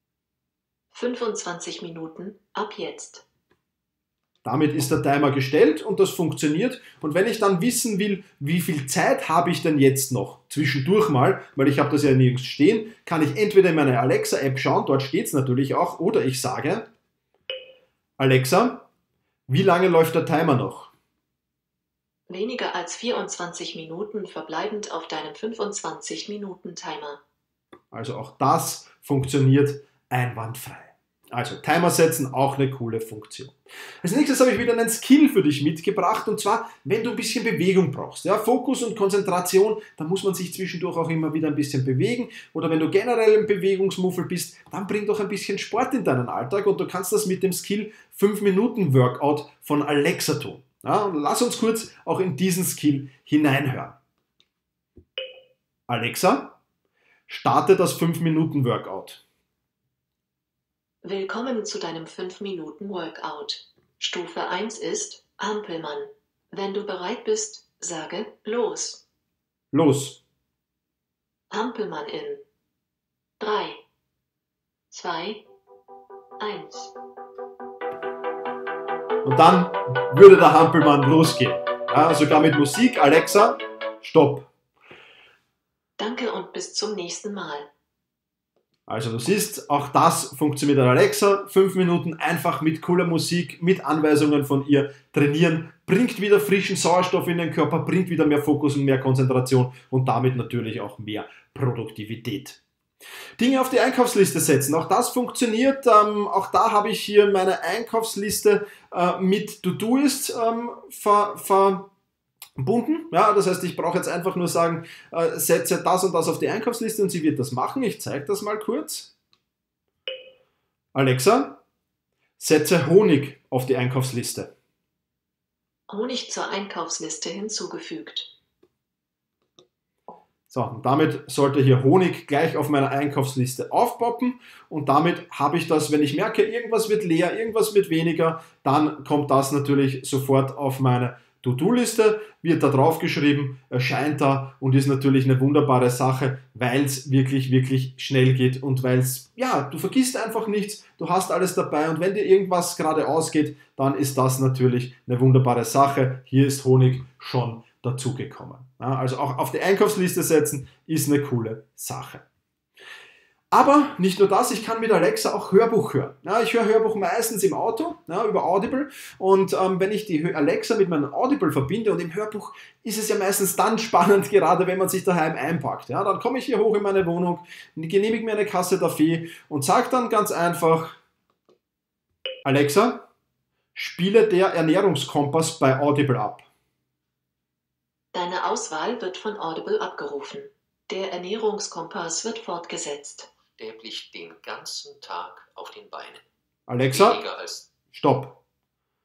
25 Minuten ab jetzt. Damit ist der Timer gestellt und das funktioniert. Und wenn ich dann wissen will, wie viel Zeit habe ich denn jetzt noch zwischendurch mal, weil ich habe das ja nirgends stehen, kann ich entweder in meine Alexa-App schauen, dort steht es natürlich auch, oder ich sage, Alexa, wie lange läuft der Timer noch? Weniger als 24 Minuten verbleibend auf deinem 25-Minuten-Timer. Also auch das funktioniert einwandfrei. Also Timer setzen, auch eine coole Funktion. Als nächstes habe ich wieder einen Skill für dich mitgebracht und zwar, wenn du ein bisschen Bewegung brauchst. Ja, Fokus und Konzentration, da muss man sich zwischendurch auch immer wieder ein bisschen bewegen. Oder wenn du generell ein Bewegungsmuffel bist, dann bring doch ein bisschen Sport in deinen Alltag und du kannst das mit dem Skill 5 Minuten Workout von Alexa tun. Ja, und lass uns kurz auch in diesen Skill hineinhören. Alexa, starte das 5-Minuten-Workout. Willkommen zu deinem 5-Minuten-Workout. Stufe 1 ist Ampelmann. Wenn du bereit bist, sage los. Los. Ampelmann in 3, 2, 1. Und dann würde der Hampelmann losgehen. Ja, sogar mit Musik. Alexa, stopp. Danke und bis zum nächsten Mal. Also du siehst, auch das funktioniert an Alexa. Fünf Minuten einfach mit cooler Musik, mit Anweisungen von ihr trainieren, bringt wieder frischen Sauerstoff in den Körper, bringt wieder mehr Fokus und mehr Konzentration und damit natürlich auch mehr Produktivität. Dinge auf die Einkaufsliste setzen. Auch das funktioniert. Ähm, auch da habe ich hier meine Einkaufsliste äh, mit To-Do-Ist ähm, ver, verbunden. Ja, das heißt, ich brauche jetzt einfach nur sagen, äh, setze das und das auf die Einkaufsliste und sie wird das machen. Ich zeige das mal kurz. Alexa, setze Honig auf die Einkaufsliste. Honig zur Einkaufsliste hinzugefügt. So, damit sollte hier Honig gleich auf meiner Einkaufsliste aufpoppen und damit habe ich das, wenn ich merke, irgendwas wird leer, irgendwas wird weniger, dann kommt das natürlich sofort auf meine To-Do-Liste, wird da drauf geschrieben, erscheint da und ist natürlich eine wunderbare Sache, weil es wirklich, wirklich schnell geht und weil es, ja, du vergisst einfach nichts, du hast alles dabei und wenn dir irgendwas gerade ausgeht, dann ist das natürlich eine wunderbare Sache. Hier ist Honig schon dazugekommen. Also auch auf die Einkaufsliste setzen ist eine coole Sache. Aber nicht nur das, ich kann mit Alexa auch Hörbuch hören. Ja, ich höre Hörbuch meistens im Auto, ja, über Audible. Und ähm, wenn ich die Alexa mit meinem Audible verbinde und im Hörbuch ist es ja meistens dann spannend, gerade wenn man sich daheim einpackt. Ja, dann komme ich hier hoch in meine Wohnung, genehmige mir eine Kasse Kaffee und sage dann ganz einfach, Alexa, spiele der Ernährungskompass bei Audible ab. Deine Auswahl wird von Audible abgerufen. Der Ernährungskompass wird fortgesetzt. Der liegt den ganzen Tag auf den Beinen. Alexa, stopp.